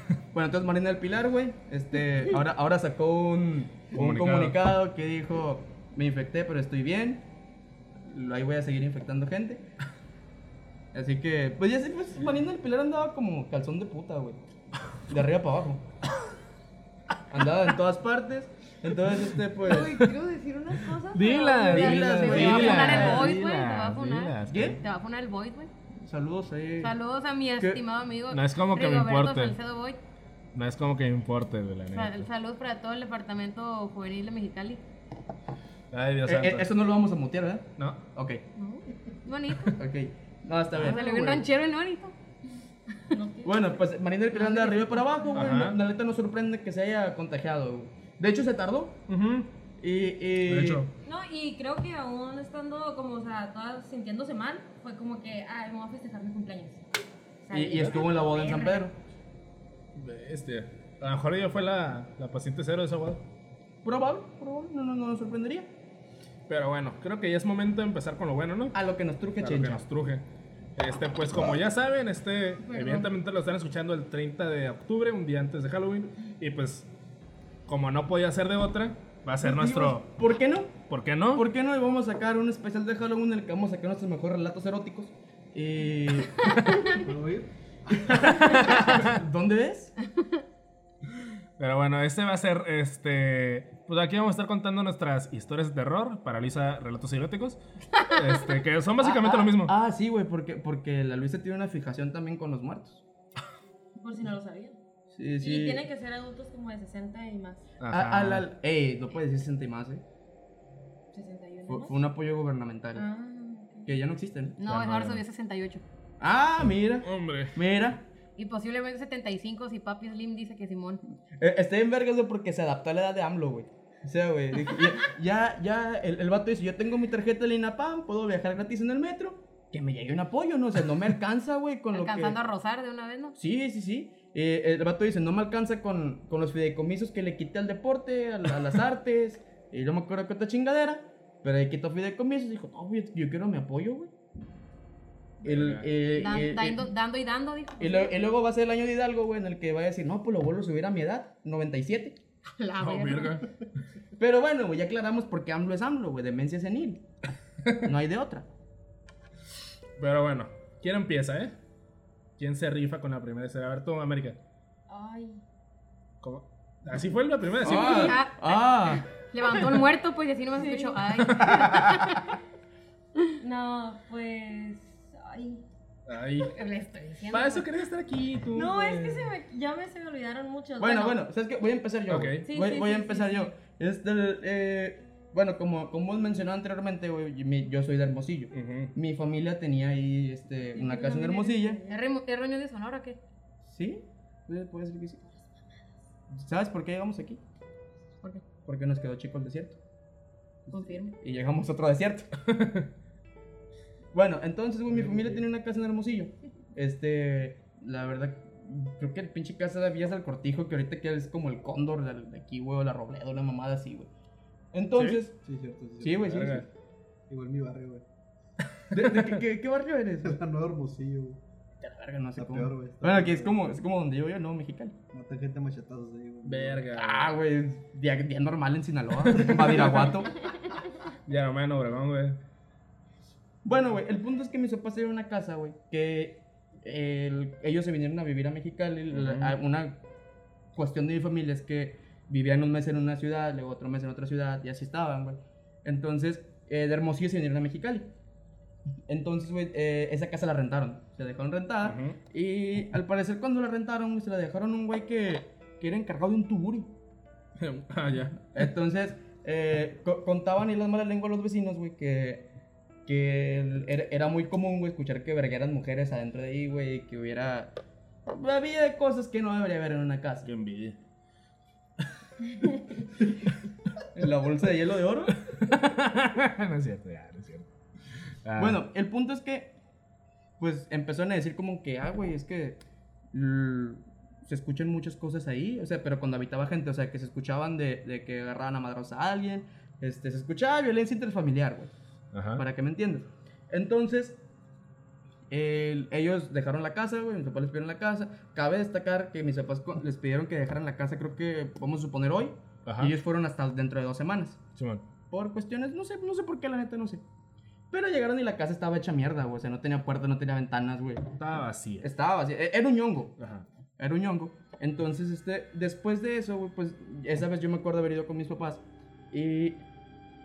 Bueno, entonces Marina del Pilar, güey, este, ahora, ahora sacó un, un comunicado. Comunicado. que dijo, me infecté, pero estoy bien, ahí voy a seguir infectando gente. Así que, pues ya sé, pues Marina del Pilar andaba como calzón de puta, güey, de arriba para abajo. Andaba en todas partes, entonces este, pues... quiero decir unas cosas. Dilas, pero- dilas, Te dilas. voy a funar el Voice, güey, te voy a funar. dilas. ¿Qué? Te va a poner el Void, güey. Saludos eh. ahí. Saludos a mi ¿Qué? estimado amigo. No es como que me Rigoberto importe. Salcedo Void. No es como que me importe, güey, la neta. Sal- Saludos para todo el departamento juvenil de Mexicali. Ay, Dios Eh, eh, santo. eso no lo vamos a mutear, ¿verdad? No. Ok, ¿No? Bonito. ok. No, está Ah, bien. Salió bien ranchero el bonito. Bueno, pues Marina del Pilar anda de arriba para abajo, güey. Ajá. La la neta no sorprende que se haya contagiado, güey. De hecho, se tardó. Y, y- De hecho. No, y creo que aún estando como, o sea, todas sintiéndose mal, fue como que, ay, me voy a festejar mi cumpleaños. O sea, y, y estuvo en la boda en San Pedro. Bestia. este, A lo mejor ella fue la, la paciente cero de esa boda. Probable, probable, no, no, no nos sorprendería. Pero bueno, creo que ya es momento de empezar con lo bueno, ¿no? A lo que nos truje, A lo que chencha. nos truje. Este, pues como ya saben, este, evidentemente lo están escuchando el 30 de octubre, un día antes de Halloween. Y pues, como no podía ser de otra, va a ser nuestro. Digo, ¿Por qué no? ¿Por qué no? ¿Por qué no vamos a sacar un especial de Halloween en el que vamos a sacar nuestros mejores relatos eróticos? Y... ¿Puedo ir? ¿Dónde ves? Pero bueno, este va a ser este. Pues aquí vamos a estar contando nuestras historias de terror, paraliza relatos eróticos. este, que son básicamente Ah, lo ah, mismo. Ah, sí, güey, porque, porque la Luisa tiene una fijación también con los muertos. por si no lo sabían. Sí, sí. Y tienen que ser adultos como de 60 y más. A- Ajá. a la- Ey, no puedes decir 60 y más, eh. 61 Fue, más. fue un apoyo gubernamental. Ah, ok. Que ya no existen. No, Ya ahora no. subió 68. Ah, mira. Hombre. Mira. Y posiblemente 75 si Papi Slim dice que Simón. Eh, Está en vergas, güey, porque se adaptó a la edad de AMLO, güey. O sea, güey, de que ya, ya, ya el, el vato dice, yo tengo mi tarjeta de la INAPAM, puedo viajar gratis en el metro, que me llegue un apoyo, ¿no? O sea, no me alcanza, güey, con lo que... Alcanzando a rozar de una vez, ¿no? Sí, sí, sí. Eh, el vato dice, no me alcanza con, con los fideicomisos que le quité al deporte, a, la- a las artes, y no me acuerdo qué otra chingadera, pero le quitó fideicomisos y dijo, no, güey, yo quiero mi apoyo, güey. El, eh, Dan- eh, dando, dando y dando, dijo. y, lo- y luego va a ser el año de Hidalgo, güey, en el que va a decir, no, pues lo vuelvo a subir a mi edad, 97. La Oh, No, verga. verga. Pero bueno, güey, ya aclaramos por qué AMLO es AMLO, güey, demencia senil. No hay de otra. Pero bueno, ¿quién empieza, eh? ¿Quién se rifa con la primera escena? A ver, tú, América. Ay. ¿Cómo? Así fue la primera escena. Ah, ah. Levantó el muerto, pues, y así no me escuchó. Ay. No, pues. Ay. Ahí. Le estoy diciendo. Para eso querías estar aquí, tú. No, güey. es que se me, ya me, se me olvidaron muchos. Bueno, bueno, ¿sabes qué? Voy a empezar yo. Ok. güey. Sí, voy sí, voy a sí, empezar sí, yo. Este, eh, bueno, como, como os mencionaba anteriormente, güey, mi- yo soy de Hermosillo. Ujú. Mi familia tenía ahí este, una casa en Hermosillo. ¿Es remo- es reunión de Sonora o qué? ¿Sí? eh, Puede ser que sí. ¿Sabes por qué llegamos aquí? ¿Por qué? Porque nos quedó chico el desierto. Confirmo. Y llegamos a otro desierto. bueno, entonces, güey, mi familia tenía una casa en Hermosillo. Este, la verdad, creo que el pinche casa de Villas del Cortijo, que ahorita que es como el cóndor de, de aquí, güey, o la Robledo, una mamada así, güey. Entonces, Sí, cierto. Sí, sí, güey, sí. Verga. sí. Igual mi barrio, güey. ¿De, de qué, qué- qué barrio eres? güey? Es la nueva Hermosillo, güey. De la verga, no sé Está cómo. peor, güey. está bueno, peor, aquí es güey. como, es como donde yo vivo, ¿no? Mexicali. Matan gente a machetazos ahí, güey. Verga. Ah, güey, es día, día normal en Sinaloa, en Badiraguato. Ya, hermano, Obregón, güey. Bueno, güey, el punto es que mis papás tenían una casa, güey, que el- ellos se vinieron a vivir a Mexicali. la- Ujú. a- una cuestión de mi familia es que vivían un mes en una ciudad, luego otro mes en otra ciudad, y así estaban, güey. Entonces, eh, de Hermosillo se vinieron a Mexicali. Entonces, güey, eh, esa casa la rentaron, se la dejaron rentada. Ujú. Y al parecer cuando la rentaron, güey, se la dejaron a un güey que, que era encargado de un tuburi. Ah, ya. Entonces, eh, co- contaban y las malas lenguas los vecinos, güey, que, que el- era, era muy común, güey, escuchar que vergueran mujeres adentro de ahí, güey, y que hubiera... Había cosas que no debería haber en una casa. Qué envidia. En la bolsa de hielo de oro. no es cierto, ya, no es cierto. Ah, Bueno, el punto es que, pues, empezaron a decir como que, ah, güey, es que l- se escuchan muchas cosas ahí, o sea, pero cuando habitaba gente, o sea, que se escuchaban de, de que agarraban a madros a alguien, este, se escuchaba violencia interfamiliar, güey. Ajá. para que me entiendas. Entonces, el- ellos dejaron la casa, güey, mis papás les pidieron la casa. Cabe destacar que mis papás co- les pidieron que dejaran la casa, creo que vamos a suponer hoy, Ajá. y ellos fueron hasta dentro de dos semanas. Simón. Por cuestiones, no sé, no sé por qué, la neta, no sé. Pero llegaron y la casa estaba hecha mierda, güey, o sea, no tenía puerta, no tenía ventanas, güey. Estaba vacía. Estaba así, e- era un ñongo. Ajá. Era un ñongo. Entonces, este, después de eso, güey, pues esa vez yo me acuerdo haber ido con mis papás. Y